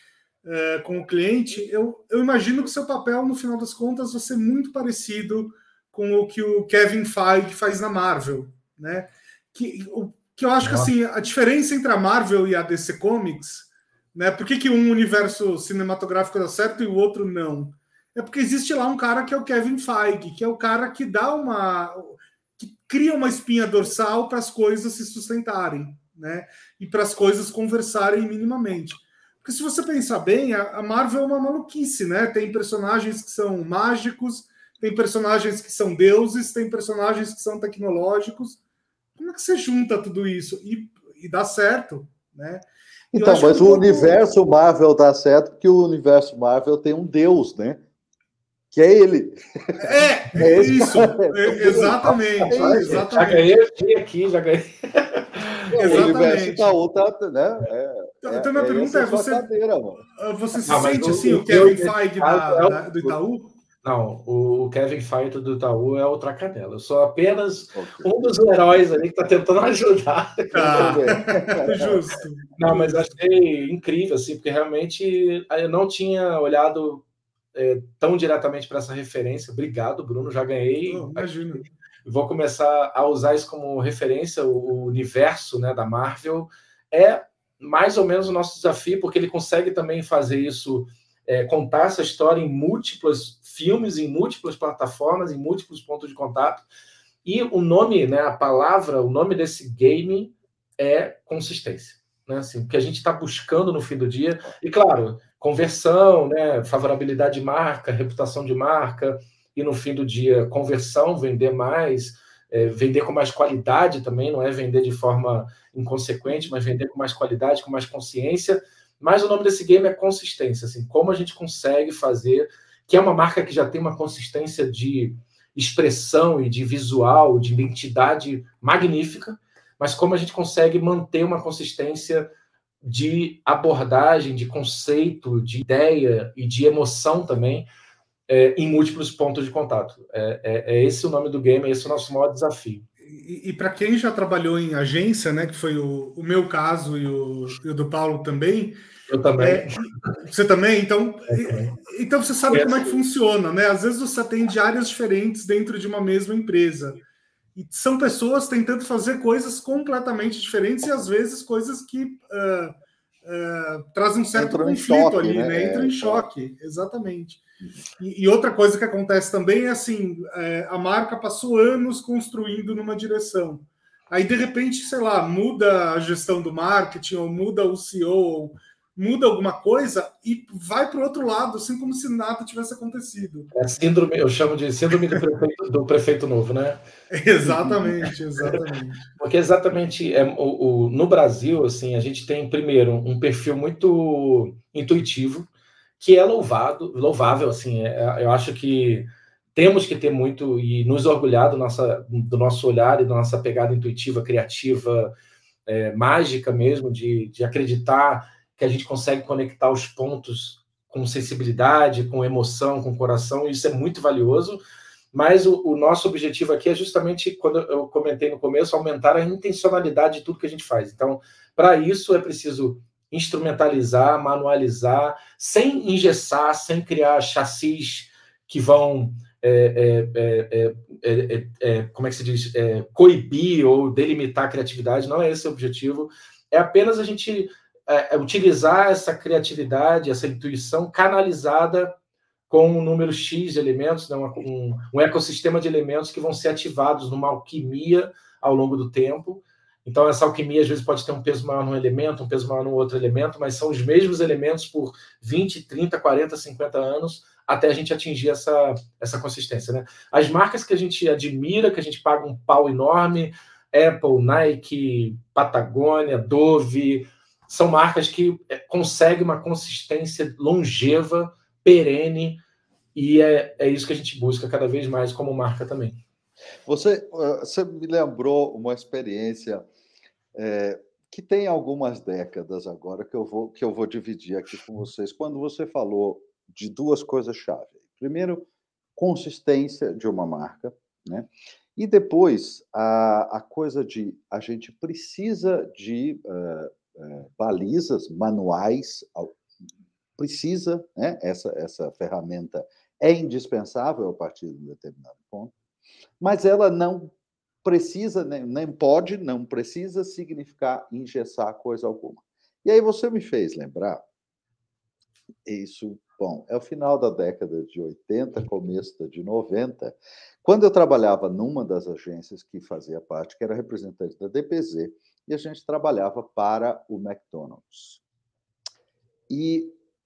uh, com o cliente, eu, eu imagino que seu papel, no final das contas, vai ser muito parecido com o que o Kevin Feige faz na Marvel, né? Que, o, que eu acho que assim, a diferença entre a Marvel e a DC Comics, né? Por que, que um universo cinematográfico dá certo e o outro não? É porque existe lá um cara que é o Kevin Feige, que é o cara que dá uma. que cria uma espinha dorsal para as coisas se sustentarem. né? E para as coisas conversarem minimamente. Porque se você pensar bem, a Marvel é uma maluquice, né? Tem personagens que são mágicos, tem personagens que são deuses, tem personagens que são tecnológicos. Como é que você junta tudo isso? E, e dá certo, né? Então, mas o universo Marvel dá certo porque o universo Marvel tem um deus, né? Que é ele. É, é isso. É, exatamente. É exatamente. Já ganhei aqui, já ganhei. O universo da outra, né? É, então, então minha é, pergunta é: você, cadeira, você se sente assim, o Kevin Feige da, da, do Itaú? Não, o Kevin Feige do Itaú é outra canela. Eu sou apenas okay. um dos heróis ali que está tentando ajudar. Ah, justo. Não, mas achei incrível, assim, porque realmente eu não tinha olhado é, tão diretamente para essa referência. Obrigado, Bruno, já ganhei. Oh, imagina. Vou começar a usar isso como referência. O universo né, da Marvel é mais ou menos o nosso desafio, porque ele consegue também fazer isso é, contar essa história em múltiplos filmes, em múltiplas plataformas, em múltiplos pontos de contato. E o nome, né, a palavra, o nome desse game é consistência. Né? Assim, o que a gente está buscando no fim do dia. E, claro, conversão, né, favorabilidade de marca, reputação de marca, e no fim do dia, conversão, vender mais, é, vender com mais qualidade também, não é vender de forma inconsequente, mas vender com mais qualidade, com mais consciência mas o nome desse game é consistência, assim, como a gente consegue fazer, que é uma marca que já tem uma consistência de expressão e de visual, de identidade magnífica, mas como a gente consegue manter uma consistência de abordagem, de conceito, de ideia e de emoção também é, em múltiplos pontos de contato. É, é, é, esse o nome do game, é esse o nosso maior desafio. E, e para quem já trabalhou em agência, né, que foi o, o meu caso e o, e o, do Paulo também. Eu também. É, você também? Então, é, então você sabe como é que funciona, né? Às vezes você tem áreas diferentes dentro de uma mesma empresa. E são pessoas tentando fazer coisas completamente diferentes e às vezes coisas que uh, uh, trazem um certo Entrou conflito choque, ali, né? né? Entra em é, choque, exatamente. E, e, outra coisa que acontece também é assim: é, a marca passou anos construindo numa direção. Aí, de repente, sei lá, muda a gestão do marketing, ou muda o CEO, ou muda alguma coisa e vai para o outro lado, assim como se nada tivesse acontecido. É síndrome, eu chamo de síndrome do prefeito, do prefeito novo, né? exatamente, exatamente. Porque exatamente é, o, o, no Brasil, assim, a gente tem primeiro um perfil muito intuitivo que é louvado, louvável, assim, é, eu acho que temos que ter muito e nos orgulhar do, nossa, do nosso olhar e da nossa pegada intuitiva, criativa, é, mágica mesmo, de, de acreditar que a gente consegue conectar os pontos com sensibilidade, com emoção, com coração, e isso é muito valioso. Mas o, o, nosso objetivo aqui é justamente, quando eu comentei no começo, aumentar a intencionalidade de tudo que a gente faz. Então, para isso é preciso instrumentalizar, manualizar, sem engessar, sem criar chassis que vão, é, é, é, como é que se diz, coibir ou delimitar a criatividade. Não é esse o objetivo. É apenas a gente utilizar essa criatividade, essa intuição canalizada com um número X de elementos, né, um, um ecossistema de elementos que vão ser ativados numa alquimia ao longo do tempo então, essa alquimia às vezes pode ter um peso maior num elemento, um peso maior no outro elemento, mas são os mesmos elementos por 20, 30, 40, 50 anos até a gente atingir essa, essa consistência. Né? As marcas que a gente admira, que a gente paga um pau enorme, Apple, Nike, Patagônia, Dove, são marcas que é, conseguem uma consistência longeva, perene, e é, é isso que a gente busca cada vez mais como marca também. Você, você me lembrou uma experiência é, que tem algumas décadas agora que eu vou que eu vou dividir aqui com vocês. Quando você falou de duas coisas chave, primeiro consistência de uma marca, né? E depois a, a coisa de a gente precisa de uh, balizas manuais, precisa, né? Essa essa ferramenta é indispensável a partir de um determinado ponto, mas ela não precisa, nem, nem pode, não precisa significar engessar coisa alguma. E aí você me fez lembrar, isso, bom, é o final da década de 80, começo da de 90, quando eu trabalhava numa das agências que fazia parte, que era representante da DPZ, e a gente trabalhava para o McDonald's. E